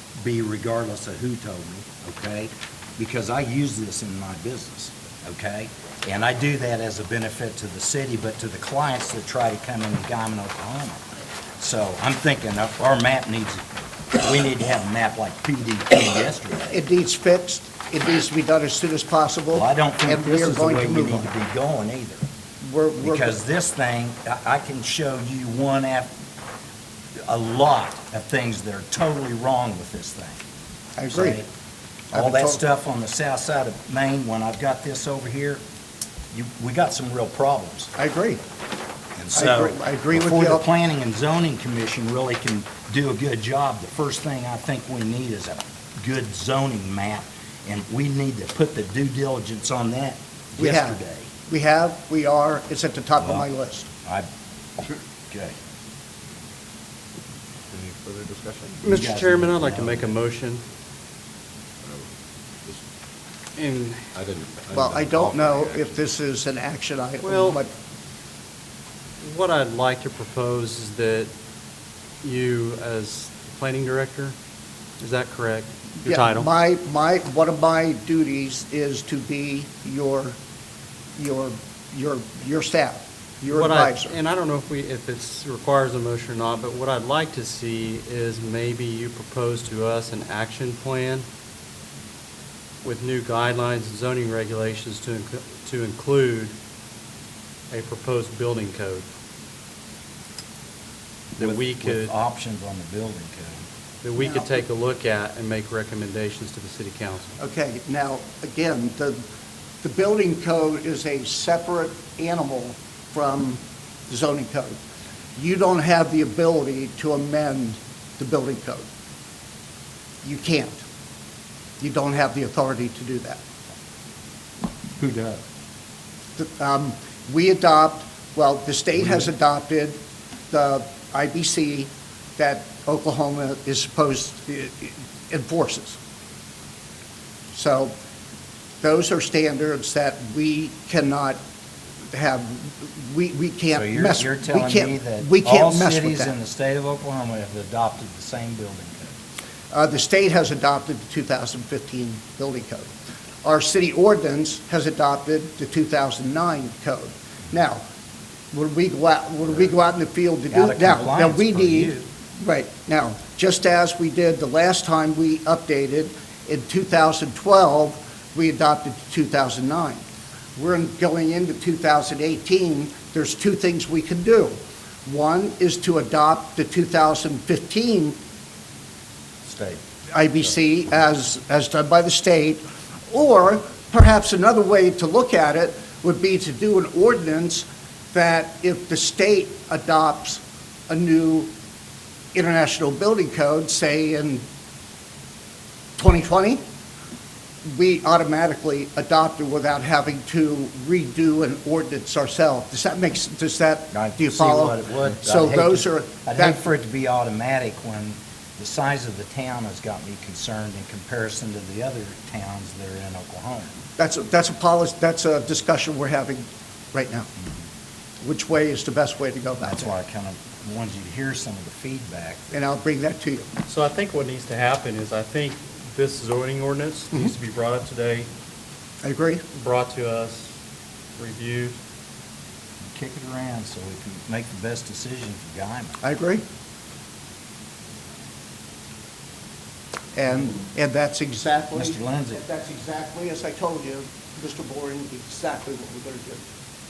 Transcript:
be regardless of who told me, okay? Because I use this in my business, okay? And I do that as a benefit to the city, but to the clients that try to come into Guyman, Oklahoma. So I'm thinking of- our map needs, we need to have a map like PDP yesterday. It needs fixed, it needs to be done as soon as possible. Well, I don't think and this are is the going way to we move need on. to be going either. We're- we're- Because this thing, I, I can show you one af, a lot of things that are totally wrong with this thing. I agree. Right? I've All been that told- stuff on the south side of Maine, when I've got this over here, you, we got some real problems. I agree. And so, agree- I agree with before you. the planning and zoning commission really can do a good job, the first thing I think we need is a good zoning map. And we need to put the due diligence on that We have. yesterday. We have, we are, it's at the top of my list. Okay. Any further discussion? You guys Mr. Chairman, need I'd like to know. make a motion, and, I didn't. Well, I don't offer know any if action. this is an action item. Well- but What I'd like to propose is that you, as planning director, is that correct? Your yeah, title? My, my, one of my duties is to be your, your, your, your staff, your What I- advisor. And I don't know if we, if it's requires a motion or not, but what I'd like to see is maybe you propose to us an action plan with new guidelines and zoning regulations to, inc- to include a proposed building code. That With- we with could. options on the building code. that we No. could take a look at and make recommendations to the city council. Okay, now, again, the, the building code is a separate animal from the zoning code. You don't have the ability to amend the building code. You can't. You don't have the authority to do that. Who does? The- um, We adopt, well, the state has Mm-hmm. adopted the IBC that Oklahoma is supposed, enforces. So those are standards that we cannot have, we, we So can't you're, mess, we you're telling me can't, we that all can't mess with cities in that. the state of Oklahoma have adopted the same building code? Uh, The state has adopted the 2015 building code. Our city ordinance has adopted the 2009 code. Now, when we go out, when we go out in the field to do, Out now, of now we compliance per need, you. right, now, just as we did the last time we updated, in 2012, we adopted 2009. We're in- going into 2018, there's two things we can do. One is to adopt the 2015 State. IBC as, as done by the state, or perhaps another way to look at it would be to do an ordinance that if the state adopts a new international building code, say in 2020, we automatically adopt it without having to redo an ordinance ourselves. Does that make, s- does that, I do you see follow? what it would. I'd So hate to- those are, I'd that- hate for it to be automatic when the size of the town has got me concerned in comparison to the other towns that are in Oklahoma. That's, a- that's a policy, that's a discussion we're having right now. Mm-hmm. Which way is the best way to go about That's that? why I kind of wanted you to hear some of the feedback. And I'll bring that to you. So I think what needs to happen is, I think this zoning ordinance Mm-hmm. needs to be brought up today, I agree? brought to us, reviewed. Kick it around so we can make the best decision for Guyman. I agree. And, and that's exactly. Mr. Lindsay. That's exactly, as I told you, Mr. Boring, exactly what we're going to do.